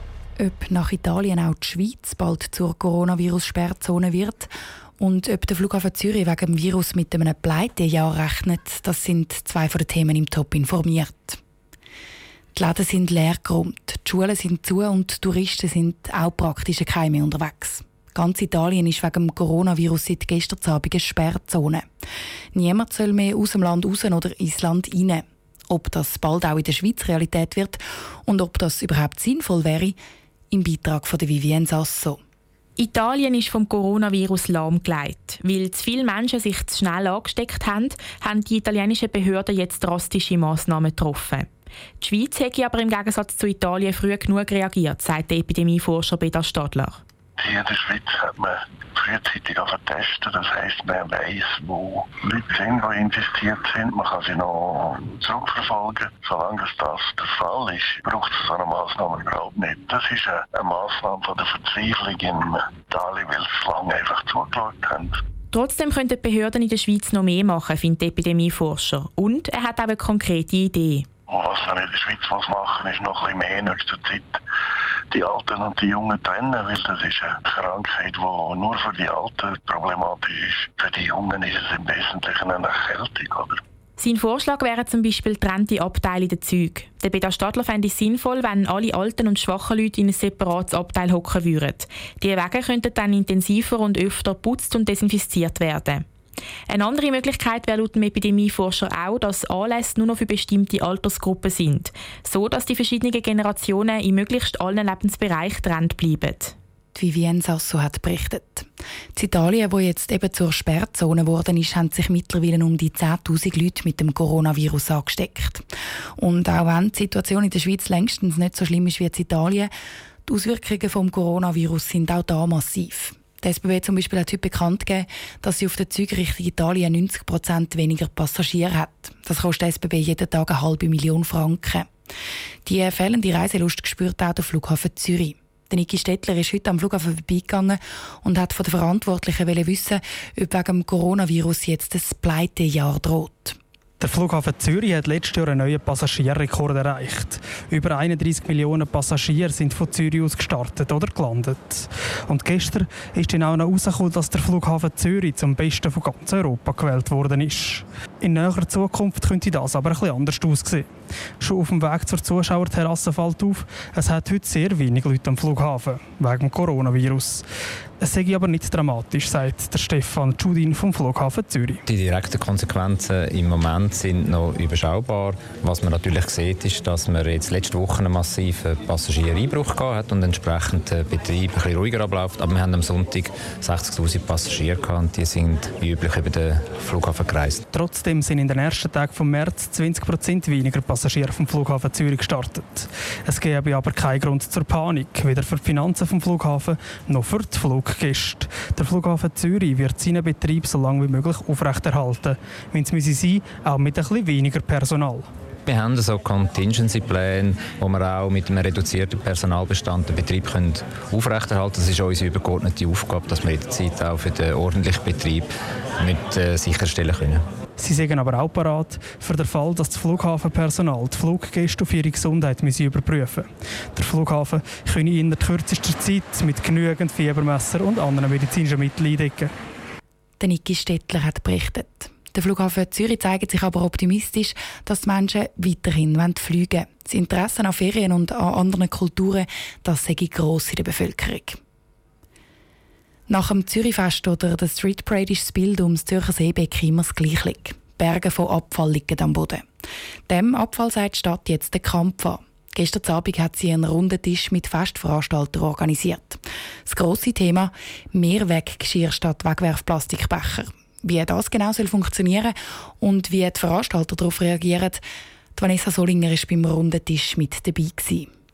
Ob nach Italien auch die Schweiz bald zur Coronavirus-Sperrzone wird und ob der Flughafen Zürich wegen dem Virus mit einem Pleitejahr rechnet, das sind zwei von den Themen im Top informiert. Die Läden sind leer geräumt, die Schulen sind zu und die Touristen sind auch praktisch keine unterwegs. Ganz Italien ist wegen dem Coronavirus seit gestern Abend eine Sperrzone. Niemand soll mehr aus dem Land raus oder ins Land rein. Ob das bald auch in der Schweiz Realität wird und ob das überhaupt sinnvoll wäre, im Beitrag von Vivienne Sasso. Italien ist vom Coronavirus lahmgelegt. Weil zu viele Menschen sich zu schnell angesteckt haben, haben die italienischen Behörden jetzt drastische Massnahmen getroffen. Die Schweiz hätte aber im Gegensatz zu Italien früh genug reagiert, sagt der Epidemieforscher Peter Stadler. Hier in der Schweiz hat man frühzeitig testen. Das heisst, man weiss, wo Leute sind, die infiziert sind. Man kann sie noch zurückverfolgen. Solange das der Fall ist, braucht es so eine Massnahme überhaupt nicht. Das ist eine, eine Massnahme von der Verzweiflung in Italien, weil sie lange einfach zugeschaut haben. Trotzdem können die Behörden in der Schweiz noch mehr machen, findet der Epidemieforscher. Und er hat auch eine konkrete Idee. Was man in der Schweiz muss machen ist noch ein bisschen mehr zur Zeit die Alten und die Jungen trennen, weil das ist eine Krankheit, die nur für die Alten problematisch ist. Für die Jungen ist es im Wesentlichen eine Erkältung. Oder? Sein Vorschlag wäre zum Beispiel getrennte Abteile der Züge. Der Peter Stadler fände es sinnvoll, wenn alle alten und schwachen Leute in ein separates Abteil hocken würden. Die Wege könnten dann intensiver und öfter putzt und desinfiziert werden. Eine andere Möglichkeit wäre laut dem Epidemieforscher auch, dass Anlässe nur noch für bestimmte Altersgruppen sind, so dass die verschiedenen Generationen in möglichst allen Lebensbereichen getrennt bleiben. Vivienne Sasso hat berichtet. In Italien, wo jetzt eben zur Sperrzone geworden ist, haben sich mittlerweile um die 10.000 Leute mit dem Coronavirus angesteckt. Und auch wenn die Situation in der Schweiz längstens nicht so schlimm ist wie in Italien, die Auswirkungen des Coronavirus sind auch da massiv. Die SBB zum Beispiel hat heute bekannt gegeben, dass sie auf der Züge Richtung Italien 90 Prozent weniger Passagiere hat. Das kostet die SBB jeden Tag eine halbe Million Franken. Die fehlende Reiselust spürt auch der Flughafen Zürich. Der Niki Stettler ist heute am Flughafen vorbeigegangen und hat von den Verantwortlichen wissen, ob wegen dem Coronavirus jetzt ein Pleitejahr droht. Der Flughafen Zürich hat letztes Jahr einen neuen Passagierrekord erreicht. Über 31 Millionen Passagiere sind von Zürich aus gestartet oder gelandet. Und gestern ist dann auch noch herausgekommen, dass der Flughafen Zürich zum besten von ganz Europa gewählt worden ist. In näherer Zukunft könnte das aber ein bisschen anders aussehen. Schon auf dem Weg zur Zuschauerterrasse fällt auf, es hat heute sehr wenig Leute am Flughafen, wegen dem Coronavirus. Es sei aber nicht dramatisch, sagt der Stefan Judin vom Flughafen Zürich. Die direkten Konsequenzen im Moment sind noch überschaubar. Was man natürlich sieht, ist, dass man jetzt letzte Woche einen massiven Passagiereinbruch hat und entsprechend der Betrieb ein bisschen ruhiger abläuft. Aber wir haben am Sonntag 60'000 Passagiere gehabt und die sind wie üblich über den Flughafen gereist. Trotzdem sind in den ersten Tagen vom März 20 Prozent weniger Passagiere vom Flughafen Zürich gestartet. Es gäbe aber keinen Grund zur Panik, weder für die Finanzen vom Flughafen noch für die Flug Fluggäste. Der Flughafen Zürich wird seinen Betrieb so lange wie möglich aufrechterhalten, wenn es müsse sein, auch mit bisschen weniger Personal. Wir haben so Contingency-Pläne, wo wir auch mit einem reduzierten Personalbestand den Betrieb können aufrechterhalten können. Das ist unsere übergeordnete Aufgabe, dass wir in der Zeit auch für den ordentlichen Betrieb mit äh, sicherstellen können. Sie sagen aber auch parat für den Fall, dass das Flughafenpersonal die Fluggäste auf ihre Gesundheit müssen überprüfen Der Flughafen könne in der kürzester Zeit mit genügend Fiebermesser und anderen medizinischen Mitteln eindecken. Der Niki Stettler hat berichtet. Der Flughafen Zürich zeigt sich aber optimistisch, dass die Menschen weiterhin fliegen wollen. Das Interesse an Ferien und an anderen Kulturen das sei gross in der Bevölkerung. Nach dem Zürichfest oder der Street Parade ist das Bild um das Zürcher Seebecken immer das gleiche. Berge von Abfall liegen am Boden. Dem Abfall sagt die Stadt jetzt den Kampf an. Gestern Abend hat sie einen runden Tisch mit Festveranstaltern organisiert. Das grosse Thema Mehrweggeschirr statt Wegwerfplastikbecher. Wie das genau soll funktionieren und wie die Veranstalter darauf reagieren, Vanessa Solinger war beim runden Tisch mit dabei. Gewesen.